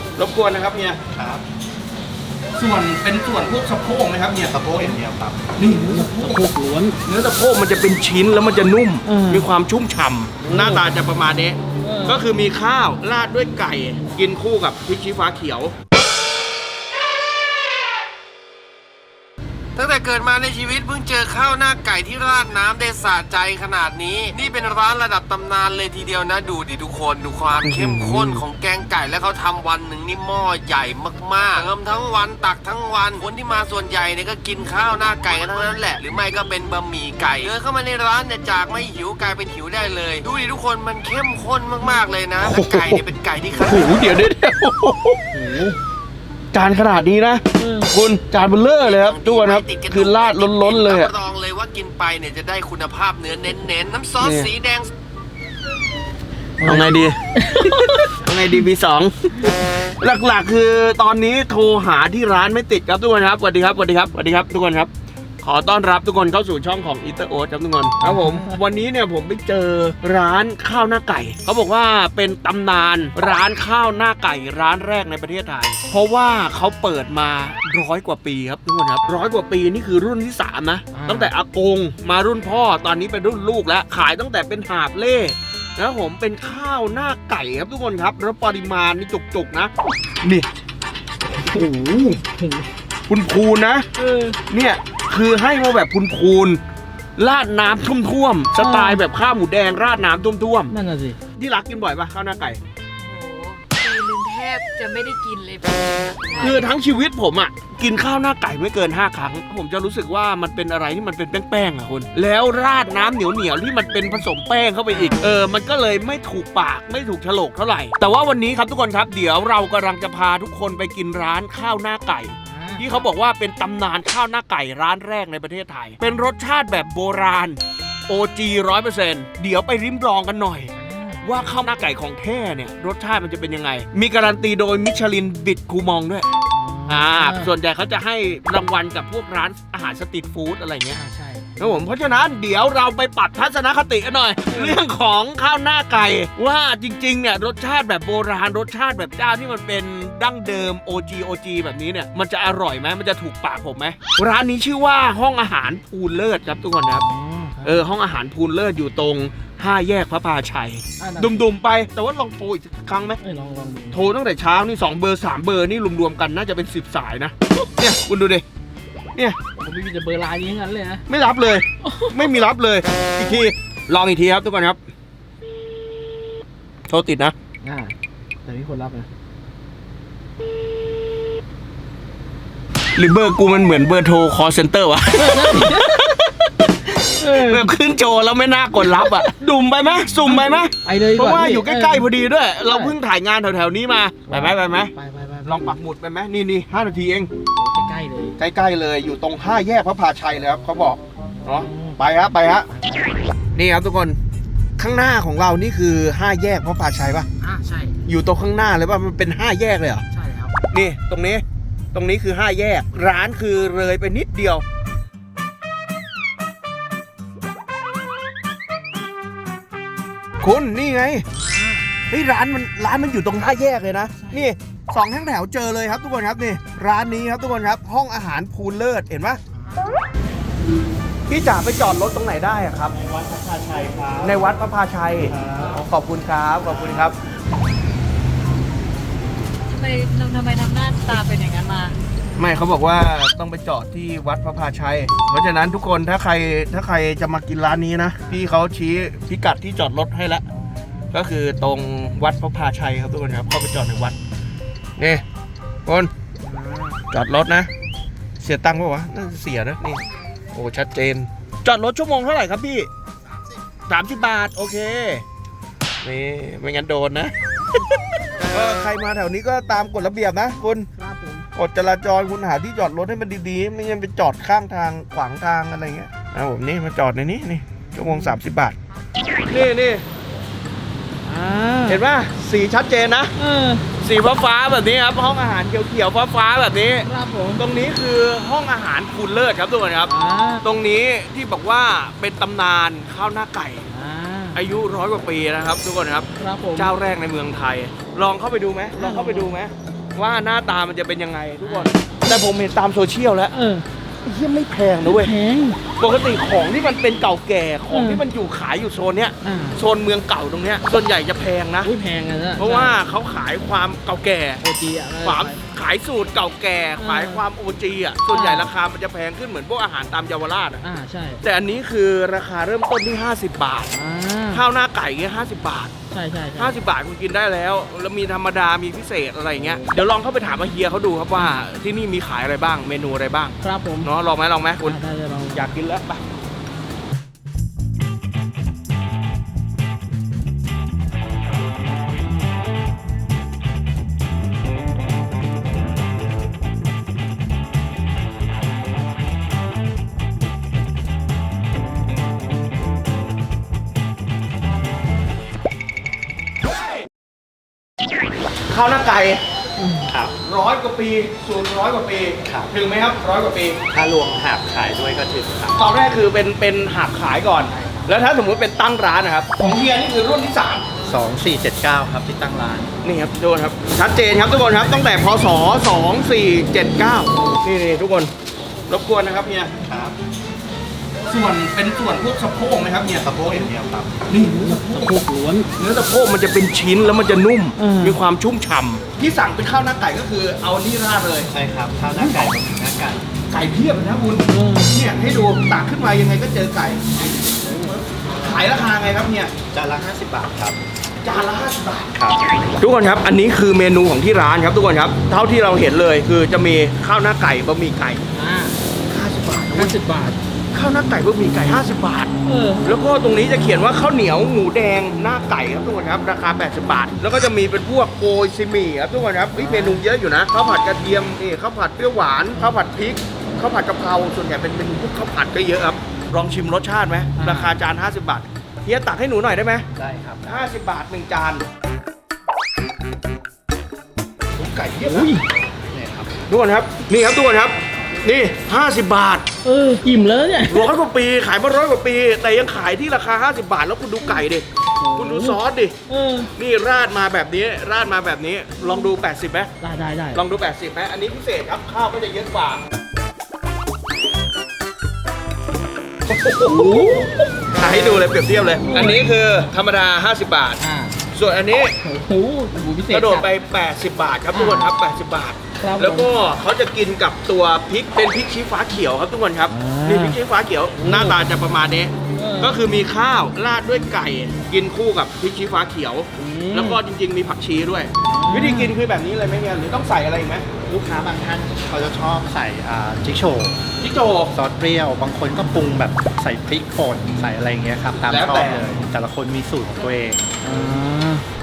รบกวนนะครับเนี่ยครับ ส่วนเป็นส่วนพวกสะโพกนะครับเนี่ยสะโพกอย่างเดียวครับนี่เนื้อสะโพกล้วน เนื้อสะโพกมันจะเป็นชิ้นแล้วมันจะนุ่มมีความชุ่มฉ่ำหน้าตาจะประมาณนี้ ก็คือมีข้าวราดด้วยไก่ กินคู่กับพริกชี้ฟ้าเขียว ตั้งแต่เกิดมาในชีวิตเพิ่งเจอข้าวหน้าไก่ที่ราดน้ำได้สะใจขนาดนี้ นี่เป็นร้านระดับตำนานเลยทีเดียวนะดูดิทุกคนดูความเข้มข้นของแกงไก่แล้วเขาทำวันหนึ่งนี่หม้อใหญ่มากๆเติมทั้งวันตักทั้งวันคนที่มาส่วนใหญ่เนี่ยก็กินข้าวหน้าไก่กันทั้งนั้นแหละ หรือไม่ก็เป็นบะหมี่ไก่เดินเข้ามาในร้านเนี่ยจากไม่หิวกลายเป็นหิวได้เลย ดูดิทุกคนมันเข้มข้นมากๆเลยนะและไก่เนี่ยเป็นไก่ที่คัด โอ้โหเดี๋ยวเดี๋ยวเดี๋ยวโอ้โห จานขนาดนี้นะคุณจานเบลเลอร์เลยครับทุกคนครับคือราดล้นๆเลยอะรับรองเลยว่ากินไปเนี่ยจะได้คุณภาพเนื้อเน้นๆน้ำซอสเนี่ยสีแดงเอาไงดีเอาไงดี V2 หลักๆ คือตอนนี้โทรหาที่ร้านไม่ติดครับทุกคนครับสวัสดีครับสวัสดีครับสวัสดีครับทุกคนครับ ขอต้อนรับทุกคนเข้าสู่ช่องของอีเตอร์โอ๊ตครับทุกคนครับผมวันนี้เนี่ยผมไปเจอร้านข้าวหน้าไก่ เขาบอกว่าเป็นตำนานร้านข้าวหน้าไก่ร้านแรกในประเทศไทย เพราะว่าเขาเปิดมาร้อยกว่าปีครับทุกคนครับร้อยกว่าปีนี่คือรุ่นที่สามนะอ่าตั้งแต่อากงมารุ่นพ่อตอนนี้เป็นรุ่นลูกแล้วขายตั้งแต่เป็นหาบเล่นะครับผมเป็นข้าวหน้าไก่ครับทุกคนครับแล้วปริมาณนี่จุกๆนะนี่โอ้โหคุณพูนๆนะเนี่ย คือให้มาแบบคุณพูนๆราดน้ำท่วมๆสไตล์แบบข้าวหมูแดงราดน้ำท่วมนั่นน่ะสิๆที่รักกินบ่อยปะข้าวหน้าไก่โอ้โหปีหนึ่งแทบจะไม่ได้กินเลยแบบนี้คือทั้งชีวิตผมอะ กินข้าวหน้าไก่ไม่เกิน 5 ครั้ง ผมจะรู้สึกว่ามันเป็นอะไรที่มันเป็นแป้งๆอะคุณแล้วราดน้ำเหนียวๆที่มันเป็นผสมแป้งเข้าไปอีกเออมันก็เลยไม่ถูกปากไม่ถูกโฉลกเท่าไหร่ แต่ว่าวันนี้ครับทุกคนครับเดี๋ยวเรากำลังจะพาทุกคนไปกินร้านข้าวหน้าไก่ ที่เขาบอกว่าเป็นตำนานข้าวหน้าไก่ร้านแรกในประเทศไทย เป็นรสชาติแบบโบราณ OG ร้อยเปอร์เซ็นต์เดี๋ยวไปริมลองกันหน่อย ว่าข้าวหน้าไก่ของแท้เนี่ยรสชาติมันจะเป็นยังไง มีการันตีโดยมิชลินบิดคูมองด้วยอ่าส่วนใหญ่เขาจะให้รางวัลกับพวกร้านอาหารสตรีทฟู้ดอะไรเงี้ย ใช่ ครับผมเพราะฉะนั้นเดี๋ยวเราไปปรับทัศนคติกันหน่อย เรื่องของข้าวหน้าไก่ ว่าจริงๆเนี่ยรสชาติแบบโบราณรสชาติแบบเจ้าที่มันเป็นดั้งเดิม OG OG แบบนี้เนี่ยมันจะอร่อยไหมมันจะถูกปากผมไหมร้านนี้ชื่อว่าห้องอาหารภูเลิศครับทุกคนครับเออห้องอาหารภูเลิศอยู่ตรงห้าแยกพระพาชัย ดุมๆไปแต่ว่าลองโทรอีกสักครั้งไหมเอ้ยลองลองดูโทรตั้งแต่เช้านี่ 2 เบอร์ 3 เบอร์นี่รวมๆกันน่าจะเป็น 10 สายนะ เนี่ย คุณดูดิ เนี่ยผมไม่มีแต่เบอร์ไลน์นี้ทั้งนั้นเลยนะไม่รับเลย ไม่มีรับเลย อีกที ลองอีกทีครับทุกคนครับ โทรติดนะ อ่า แต่มีคนรับนะหรือเบอร์กูมันเหมือนเบอร์โทรคอเซ็นเตอร์วะแบบขึ้นโจแล้วไม่น่ากดรับอะ ดุ่มไปไหมสุ่มไปไหมไปเลยดีเพกราะว่าพี่อยู่ใกล้ๆพอดีด้วย เราเพิ่งถ่ายงานแถวๆนี้มา ไปไหมไปไหมไปไปไปลองปักหมุดไปไหมนี่นี่ห้านาทีเองใก ล้ๆเลย ใกล้ๆเลยอยู่ตรงห้าแยกพระพาชัยเลยครับเขาบอกเนาะไปฮะไปฮะนี่ครับทุกคนข้างหน้าของเรานี่คือห้าแยกพระพาชัยปะอ่าใช่อยู่ตรงข้างหน้าเลยปะมันเป็นห้าแยกเลยเหรอใช่แล้วนี่ตรงนี้ตรงนี้คือห้าแยกร้านคือเลยไปนิดเดียวคุณนี่ไงเฮ้ยร้านมันร้านมันอยู่ตรงห้าแยกเลยนะนี่ สองทั้งแถวเจอเลยครับทุกคนครับนี่ร้านนี้ครับทุกคนครับ ห้องอาหารพูนเลิศเห็นปะพี่จ๋าไปจอดรถตรงไหนได้อะครับวัดพระชาชัยครับในวัดพระพาชัย ขอบคุณครับขอบคุณครับทำไมทำไมทำหน้าตาเป็นอย่างนั้นมา ไม่เขาบอกว่าต้องไปจอดที่วัดพระพาชัย เพราะฉะนั้นทุกคนถ้าใครถ้าใครจะมากินร้านนี้นะพี่เขาชี้พิกัดที่จอดรถให้แล้วก็คือตรงวัดพระพาชัยครับทุกคนครับเข้าไปจอดในวัด นี่คนจอดรถนะ เสียตังค์ปะวะน่าจะเสียนะนี่โอ้ชัดเจน จอดรถชั่วโมงเท่าไหร่ครับพี่สามสิบบาท โอเคนี่ไม่งั้นโดนนะก็ใครมาแถวนี้ก็ตามกฎระเบียบนะคุณครับผมกฎจราจรคุณหาที่จอดรถให้มันดีๆ ไม่งั้นไปจอดข้างทางขวางทางอะไรเงี้ยนะผมนี่มาจอดในนี้นี่ชั่วโมง30บาท นี่นี่อ่า เห็นป่ะสีชัดเจนนะเออสีฟ้าฟ้าๆแบบนี้ครับ ห้องอาหารเขียวๆฟ้าๆแบบนี้ ครับผมตรงนี้คือห้องอาหารคุณเลิศครับทุกคนครับ อ่าตรงนี้ที่บอกว่าเป็นตำนานข้าวหน้าไก่ อ่าอายุร้อยกว่าปีนะครับ ทุกคนครับ ครับผม เจ้าแรกในเมืองไทย ลองเข้าไปดูไหมลองเข้าไปดูไหมว่าหน้าตามันจะเป็นยังไงทุกคน แต่ผมเห็นตามโซเชียลแล้ว เออ เฮียไม่แพงนะเว้ย แพง ปกติของที่มันเป็นเก่าแก่ของอืมที่มันอยู่ขายอยู่โซนเนี้ยอ่า โซนเมืองเก่าตรงเนี้ยส่วนใหญ่จะแพงนะ อุ้ยแพงอะนะเพราะว่าเขาขายความเก่าแก่โอจีอะ ความขายสูตรเก่าแก่ ขายความโอจีอะส่วนใหญ่ราคามันจะแพงขึ้นเหมือนพวกอาหารตามเยาวราชอะอ่าใช่แต่อันนี้คือราคาเริ่มต้นที่ 50 บาท อ่าข้าวหน้าไก่เงี้ย50บาท ใช่ใช่ใช่ 50 บาทคุณกินได้แล้ว แล้วมีธรรมดามีพิเศษอะไรอย่างเงี้ยเดี๋ยวลองเข้าไปถามอาเฮียเขาดูครับว่าที่นี่มีขายอะไรบ้างเมนูอะไรบ้างครับผมเนาะลองไหมลองไหมคุณอ่าได้ได้ลอง อยากกินแล้วไป ข้าวหน้าไก่ครับร้อยกว่าปีศูนย์ร้อยกว่าปีครับ ถึงไหมครับร้อยกว่าปีถ้ารวมหาบขายด้วยก็ถึงครับตอนแรกคือเป็นเป็นหาบขายก่อน แล้วถ้าสมมติเป็นตั้งร้านนะครับของเฮียนี่คือรุ่นที่2479 ครับที่ตั้งร้าน3นี่ครับทุกคนครับชัดเจนครับทุกคนครับตั้งแต่พศ2479นี่นี่ทุกคนรบกวนนะครับเฮียครับ ส่วนเป็นส่วนพวกสะโพกนะครับเฮียสะโพกอย่างเดียวครับนี่เนื้อสะโพตะกโพกล้วน เนื้อสะโพกมันจะเป็นชิ้นแล้วมันจะนุ่มอืมมีความชุ่มฉ่ำที่สั่งเป็นข้าวหน้าไก่ก็คือเอานี่ราดเลย ใช่ครับข้าวหน้าไก่บะหมี่หน้าไก่ไก่เพียบเลยนะคุณเออเนี่ยให้ดูตักขึ้นมายังไงก็เจอไก่ขายราคาไงครับเนี่ยจานละ50 บาทครับ จานละ50บาทครับทุกคนครับ อันนี้คือเมนูของที่ร้านครับ ทุกคนครับ เท่าที่เราเห็นเลยคือจะมีข้าวหน้าไก่บะหมี่ไก่ อ่า50บาทห้าสิบบาท ข้าวหน้าไก่บะหมี่ไก่ 50 บาท เออ แล้วก็ตรงนี้จะเขียนว่าข้าวเหนียวหมูแดงหน้าไก่ครับทุกคนครับราคา 80 บาท แล้วก็จะมีเป็นพวกโกยซิหมี่ครับทุกคนครับเฮ้ยเมนูเยอะอยู่นะข้าวผัดกระเทียมนี่ข้าวผัดเปรี้ยวหวานข้าวผัดพริกข้าวผัดกะเพราส่วนใหญ่เป็นเมนูพวกข้าวผัดก็เยอะครับลองชิมรสชาติไหมอ่าราคาจาน 50 บาทเฮียตักให้หนูหน่อยได้ไหมได้ครับ50 บาทหนึ่งจานไก่เยอะอุ้ยเนี่ยครับทุกคนครับนี่ครับทุกคนครับ นี่ 50 บาทเอออิ่มแล้วเนี่ย ร้อยกว่าปีขายมาร้อยกว่าปี แต่ยังขายที่ราคา 50 บาท แล้วคุณดูไก่ดิคุณดูซอสดิเออ นี่ราดมาแบบนี้ ราดมาแบบนี้ลองดู 80ไหมได้ได้ได้ลองดู 80ไหมอันนี้พิเศษครับข้าวก็จะเยอะกว่าขายให้ดูเลยเปรียบเทียบเลย อันนี้คือธรรมดา 50 บาท อ่าส่วนอันนี้โอ้โหหมูพิเศษกระโดดไปจั80 บาทครับทุกคนครับ 80 บาท ครับแล้วก็เขาจะกินกับตัวพริกเป็นพริกชี้ฟ้าเขียวครับทุกคนครับอ่านี่ นี่พริกชี้ฟ้าเขียวหน้าตาจะประมาณนี้เออก็คือมีข้าวราดด้วยไก่ กินคู่กับพริกชี้ฟ้าเขียวอืมแล้วก็จริง ๆ มีผักชีด้วยอืมวิธีกินคือแบบนี้เลยไหมเนี่ยหรือต้องใส่อะไรอีกไหมลูกค้าบางท่านเขาจะชอบใส่อ่าจิ๊กโชว์จิ๊กโจ ซอสเปรี้ยว บางคนก็ปรุงแบบใส่พริกป่นใส่อะไรอย่างเงี้ยครับ ตามแล้วชอแต่ บเลย แต่ละคนมีสูตรของตัวเองอ่า